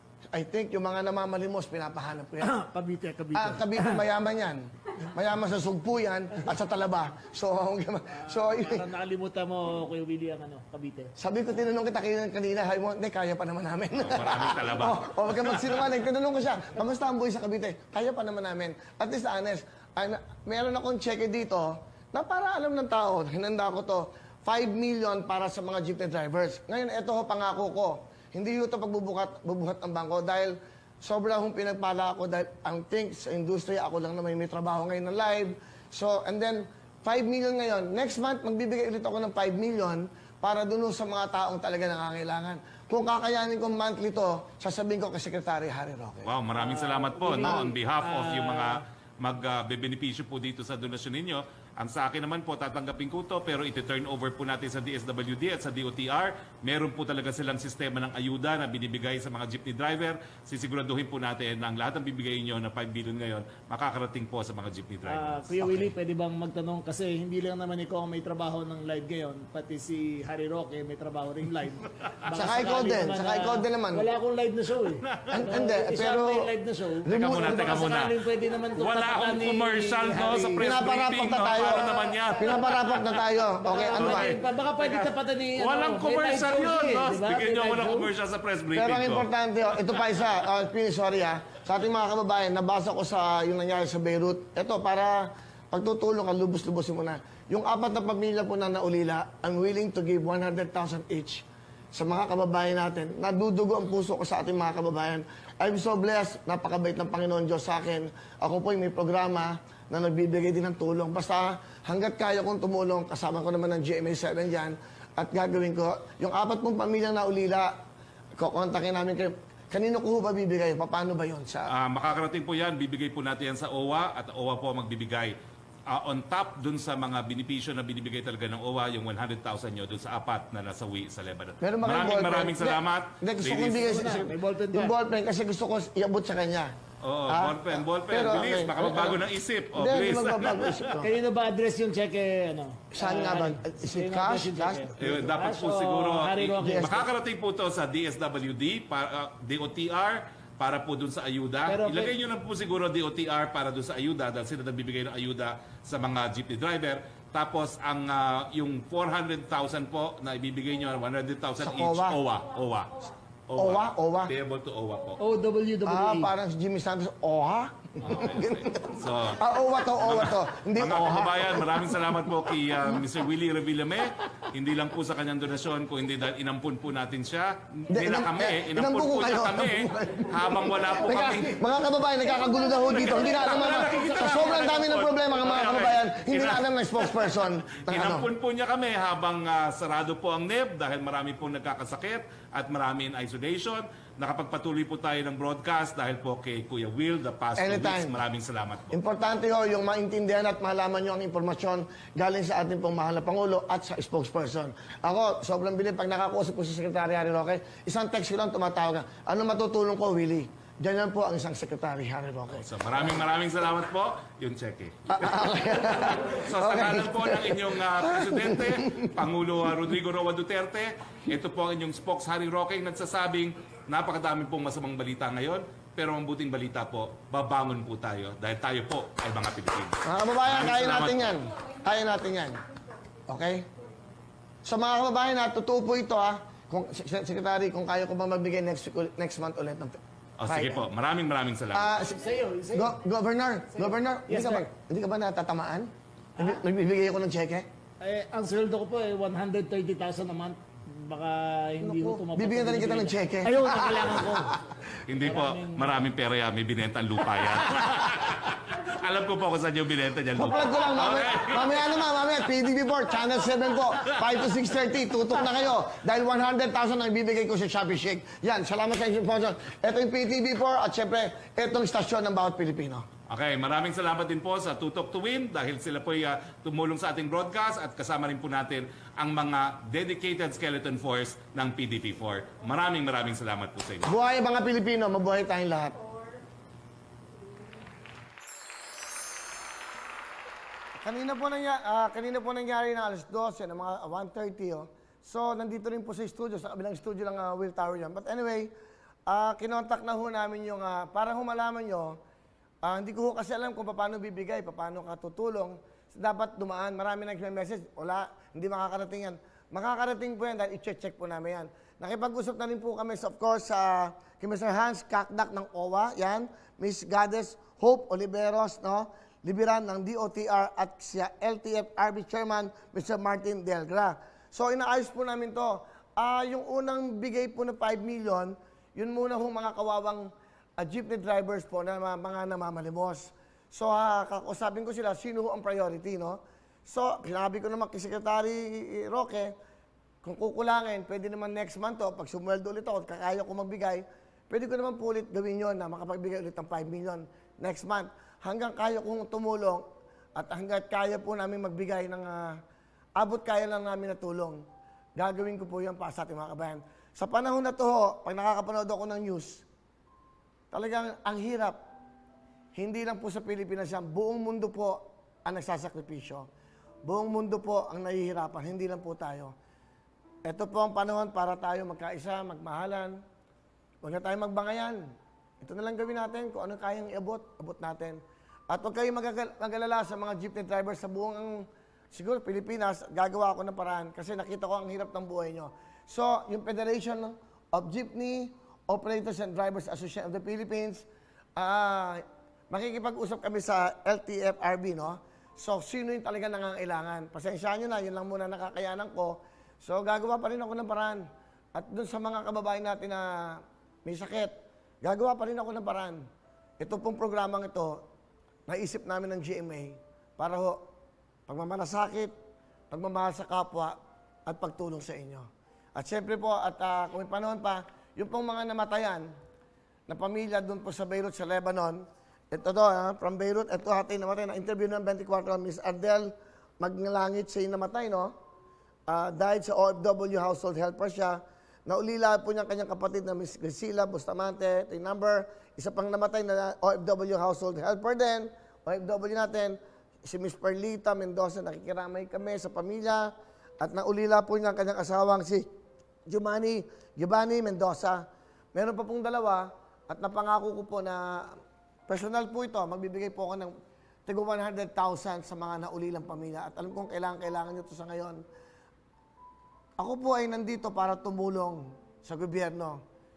I think yung mga namamalimos, pinapahanap ko yan. Cavite, Cavite. Ah, Cavite, mayaman yan. Mayaman sa sugpo yan at sa talaba. So, so Parang nakalimutan mo, Kuya Willie, ang ano, Cavite. sabi ko, tinanong kita kanina, kanina sabi mo, hindi, kaya pa naman namin. Maraming talaba. oh, oh, wag kang magsinungaling. Tinanong ko siya, kamusta ang buhay sa Cavite? Kaya pa naman namin. At least honest, ay, na- meron akong cheque dito na para alam ng tao, hinanda ko to, 5 million para sa mga jeepney drivers. Ngayon, ito ho, pangako ko. Hindi ito pagbubukat bubuhat ang bangko dahil sobra hong pinagpala ako dahil ang think sa industriya, ako lang naman may trabaho ngayon na live. So, and then, 5 million ngayon. Next month, magbibigay ulit ako ng 5 million para dun sa mga taong talaga nangangailangan. Kung kakayanin ko monthly to, sasabihin ko kay Secretary Harry Roque. Wow, maraming salamat po no, on behalf of yung mga mag-benepisyo po dito sa donasyon ninyo. Ang sa akin naman po, tatanggapin ko to pero iti-turn over po natin sa DSWD at sa DOTR. Meron po talaga silang sistema ng ayuda na binibigay sa mga jeepney driver. Sisiguraduhin po natin na ang lahat ng bibigay nyo na 5 billion ngayon, makakarating po sa mga jeepney Ah, drivers. Kuya Willie, pwede bang magtanong kasi hindi lang naman ikaw ang may trabaho ng live ngayon, pati si Harry Roque may trabaho ring live. Saka ikaw din, naman saka na- ikaw din naman. Wala akong live na show eh. Hindi, Isa pero... live na show. Teka muna, teka muna. Wala akong ni commercial no, sa press briefing. na No? tayo. Paano naman yan? Pinaparapat na tayo. Okay, ano ba? Baka, pwede tapatan ni... Walang commercial yun. Bigyan nyo ako live ng show. commercial sa press Pero briefing ang ko. importante, oh, ito pa isa, Pini, sorry ha, sa ating mga kababayan, nabasa ko sa yung nangyari sa Beirut. Ito, para pagtutulong ka, lubos-lubosin mo na. Yung apat na pamilya po na naulila, I'm willing to give 100,000 each sa mga kababayan natin. Nadudugo ang puso ko sa ating mga kababayan. I'm so blessed, napakabait ng Panginoon Diyos sa akin. Ako po may programa na nagbibigay din ng tulong. Basta hanggat kaya kong tumulong, kasama ko naman ng GMA7 dyan, at gagawin ko, yung apat pong pamilyang naulila, kukontakin namin kayo. Kanino ko ba bibigay? Paano ba yon sa... Ah, makakarating po yan, bibigay po natin yan sa OWA at OWA po magbibigay. Ah, on top dun sa mga benepisyo na binibigay talaga ng OWA, yung 100,000 nyo dun sa apat na nasawi sa Lebanon. Ba kayong maraming ballpen? maraming salamat. Hindi, gusto ko bigay Una, may ballpen ba? Yung ballpen kasi gusto ko iabot sa kanya. Oo, Ah, ballpen, ballpen. pero, bilis, okay. baka magbago ng isip. Oh, Hindi, hindi bilis. magbabago isip ko. Kanino ba address yung cheque, ano? Saan nga ba? Harry? Is it Kanino cash? Cash? Eh, dapat Cash po siguro, makakarating po to sa DSWD, para, DOTR, para po dun sa ayuda. Pero- Ilagay nyo na po siguro DOTR para dun sa ayuda dahil sila nagbibigay ng ayuda sa mga jeepney driver. Tapos ang ah, yung 400,000 po na ibibigay nyo, 100,000 Sa each, OWA. OWA. OWA. OWA? OWA? Payable to OWA po. OWWE. Ah, parang si Jimmy Santos. Oha? So, Ah, OWA to, OWA to. Hindi Mga Oha. kababayan, maraming salamat po kay ah, Mr. Willie Revillame. Hindi lang po sa kanyang donasyon, kung hindi dahil inampun po natin siya. Hindi na inam- kami, eh, inampun inampun po ko niya kayo. kami habang wala po Teka, kami. mga kababayan, nagkakagulo na ho dito. Hindi na alam Wala, mga, nakikita sa na. sobrang dami ng problema ng mga Okay, okay. kababayan, hindi na Ina- alam ng spokesperson. ng ano. Inampun po niya kami habang ah, sarado po ang NEB dahil marami pong nagkakasakit at marami in isolation. Nakapagpatuloy po tayo ng broadcast dahil po kay Kuya Will the past two Anytime. weeks. Maraming salamat po. Importante ho, yung maintindihan at malaman nyo ang impormasyon galing sa ating pong mahal na Pangulo at sa spokesperson. Ako, sobrang bilib, pag nakakusap ko si Secretary Harry Roque, isang text ko lang tumatawag. Ano matutulong ko, Willie? Diyan lang po ang isang Secretary Harry Roque. So maraming maraming salamat po. Yung cheque. Ah, ah. So sa ngalan po ng inyong ah, Presidente, Pangulo ah, Rodrigo Roa Duterte, ito po ang inyong spokes Harry Roque nagsasabing napakadami pong masamang balita ngayon, pero ang buting balita po, babangon po tayo dahil tayo po ay mga Pilipino. Mga kababayan, Maraming kaya salamat natin po. yan. Kaya natin yan. Okay? Sa mga kababayan, ha, totoo po ito ha. Kung, Secretary, kung kaya ko ba magbigay next, week, ul- next month ulit ng O sige po, maraming maraming salamat. Ah, si- Sa'yo, sa'yo. Go- Governor, Governor, Yes, hindi, ka ba, sir. hindi ka ba natatamaan? Nag- Nagbibigay ako ng cheque? Eh, ang sweldo ko po eh, 130,000 a month. Baka hindi ko tumapos. bibigyan na rin kita ng cheque. Ayun, ang kailangan ko. Hindi po, maraming pera yan, may binentang lupa yan. Alam ko po kung saan yung binenta niya. Paplug ko lang, mamaya, Okay. mamaya naman, mamaya, PDB4, Channel 7 po, 5 to 6.30, tutok na kayo. Dahil 100,000 ang ibibigay ko sa Shopee Shake. Yan, salamat sa inyong sponsor. Ito yung PTV4 at syempre, itong stasyon ng bawat Pilipino. Okay, maraming salamat din po sa Tutok to Win dahil sila po ay ah, tumulong sa ating broadcast at kasama rin po natin ang mga dedicated skeleton force ng PDP4. Maraming maraming salamat po sa inyo. Buhay mga Pilipino, mabuhay tayong lahat. Kanina po nangyari, kanina po nangyari na alas 12 ng mga 1:30 oh. So nandito rin po sa studio, sa kabilang studio ng ah, Will Tower yan. But anyway, ah kinontak na ho namin yung ah, para ho malaman nyo, ah, hindi ko kasi alam kung paano bibigay, paano ka tutulong. Dapat dumaan, marami nag-message, wala, hindi makakarating yan. Makakarating po yan dahil i-check po namin yan. Nakipag-usap na rin po kami, sa, of course, sa kay Mr. Hans Kakdak ng OWA, yan, Miss Goddess Hope Oliveros, no? Libiran ng DOTR at siya LTF RB Chairman, Mr. Martin Delgra. So inaayos po namin to. Ah, yung unang bigay po na 5 million, yun muna ho mga kawawang ah, jeepney drivers po na mga, mga namamalimos. So uh, kakausapin ko sila, sino ang priority, no? So, sinabi ko naman kay Secretary Roque, kung kukulangin, pwede naman next month to, pag sumweldo ulit ako, kakaya ko magbigay, pwede ko naman po ulit gawin yon na makapagbigay ulit ng 5 million next month. Hanggang kaya kong tumulong at hanggang kaya po namin magbigay ng ah, abot kaya lang namin na tulong. Gagawin ko po yan para sa ating mga kabayan. Sa panahon na to, pag nakakapanood ako ng news, talagang ang hirap. Hindi lang po sa Pilipinas yan, buong mundo po ang nagsasakripisyo. Buong mundo po ang nahihirapan, hindi lang po tayo. Ito po ang panahon para tayo magkaisa, magmahalan. Huwag na tayo magbangayan. Ito na lang gawin natin kung ano kayang iabot, abot natin. At huwag kayong mag-alala sa mga jeepney drivers sa buong ang, siguro Pilipinas, gagawa ako ng paraan kasi nakita ko ang hirap ng buhay nyo. So, yung Federation of Jeepney Operators and Drivers Association of the Philippines, ah, makikipag-usap kami sa LTFRB, no? So, sino yung talaga nangangailangan? Pasensyahan nyo na, yun lang muna nakakayanan ko. So, gagawa pa rin ako ng paraan. At dun sa mga kababayan natin na may sakit, gagawa pa rin ako ng paraan. Ito pong programang ito, naisip namin ng GMA para ho, pagmamalasakit, pagmamahal sa kapwa, at pagtulong sa inyo. At syempre po, at ah, kung may panahon pa, yung pong mga namatayan, na pamilya doon po sa Beirut, sa Lebanon. Ito to, ha, from Beirut, ito ating namatay na interview ng 24, Miss Ardel Magnalangit, siya namatay, no? Ah, died sa OFW household helper siya. Naulila po niya ang kanyang kapatid na Miss Grisila Bustamante, ito number. Isa pang namatay na OFW household helper din. OFW natin, si Miss Perlita Mendoza, nakikiramay kami sa pamilya. At naulila po niya ang kanyang asawang si Giovanni, Giovanni Mendoza. Meron pa pong dalawa at napangako ko po na personal po ito, magbibigay po ako ng tigo 100,000 sa mga naulilang pamilya. At alam kong kailangan, kailangan nyo ito sa ngayon. Ako po ay nandito para tumulong sa gobyerno.